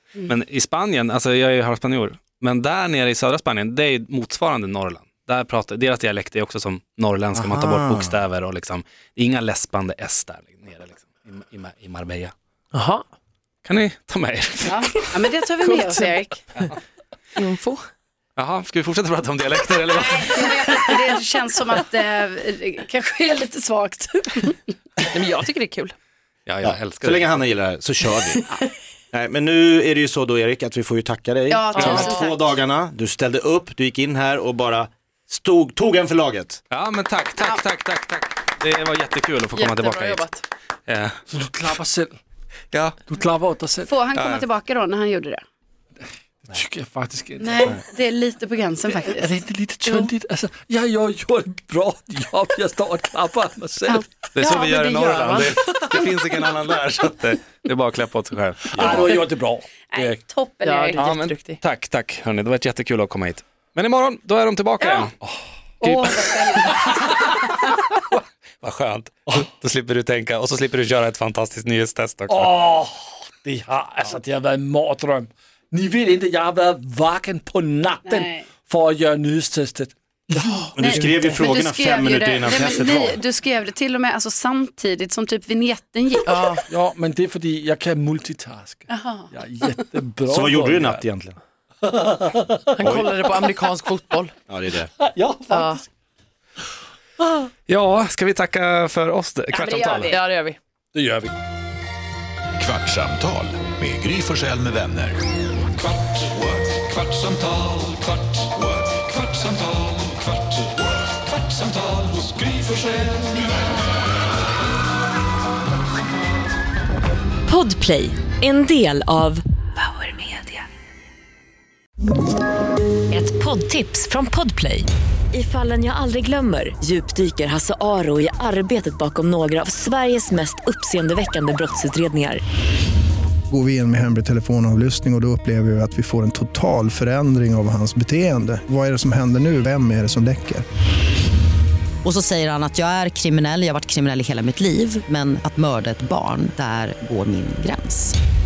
Men i Spanien, alltså jag är ju halvspanjor, men där nere i södra Spanien, det är motsvarande Norrland. Där pratar, deras dialekt är också som norrländska, man tar bort bokstäver och liksom, det är inga läspande s där nere liksom, i, i, i Marbella. Jaha, Kan ni ta med er? Ja. ja men det tar vi med oss Erik. info. Jaha, ska vi fortsätta prata om dialekter eller? vad? Jag vet inte, det känns som att eh, det kanske är lite svagt. Nej, men jag tycker det är kul. Ja, Ja, jag älskar så länge det. Hanna gillar det så kör vi. Nej, men nu är det ju så då Erik att vi får ju tacka dig. Ja, för de här tusen två tack. dagarna, du ställde upp, du gick in här och bara stod, tog en för laget. Ja, men tack, tack, tack, tack, tack. Det var jättekul att få komma tillbaka hit. jobbat. Eh, Så du klappar själv. Ja, Du klappar åt dig själv. Får han komma tillbaka då när han gjorde det? Det tycker jag faktiskt inte. Nej, det är lite på gränsen Är det faktiskt. inte lite töntigt? Alltså, ja, jag gör ett bra jobb, jag står och klappar mig själv. det är så Ja, vi men gör i det gör Norrland. man. Det, det finns ingen annan där, så att det, det är bara att klappa åt sig själv. Ja, du har gjort det bra. Nej, toppen Ja, Erik. det- Ja, men, Jätteduktig. tack, tack, hörni. Det var jättekul att komma hit. Men imorgon, då är de tillbaka igen. Åh, Åh, vad spännande. vad skönt. Då slipper du tänka och så slipper du köra ett fantastiskt nyhetstest också. Åh, det har, alltså, det har varit en mardröm. Ni vet inte, jag har varit vaken på natten Nej. för att göra nyhetstestet. Men du skrev ju Men du frågorna skrev fem ju minuter det- innan Nej, men testet ni- var. Du skrev det till och med alltså, samtidigt som typ vignetten gick. Ja, ja, men det är för att jag kan multitaska. Jag är jättebra. Så vad gjorde på du i det natt egentligen? Han kollade på amerikansk fotboll. Ja, det är det. här. Ja, Ja, Ja, ska vi tacka för oss? Kvartsamtal. ja det gör vi. det gör vi. Kvartsamtal med Gry Forssell med vänner. Kvart, what? kvartsamtal, kvart, what? kvartsamtal, kvart, what? kvartsamtal hos Gry Forssell med vänner. Podplay, en del av Power Media. Ett poddtips från Podplay. I fallen jag aldrig glömmer djupdyker Hasse Aro i arbetet bakom några av Sveriges mest uppseendeväckande brottsutredningar. går vi in med hemlig telefonavlyssning och, och då upplever vi att vi får en total förändring av hans beteende. Vad är det som händer nu? Vem är det som läcker? Och så säger han att jag är kriminell, jag har varit kriminell i hela mitt liv men att mörda ett barn, där går min gräns.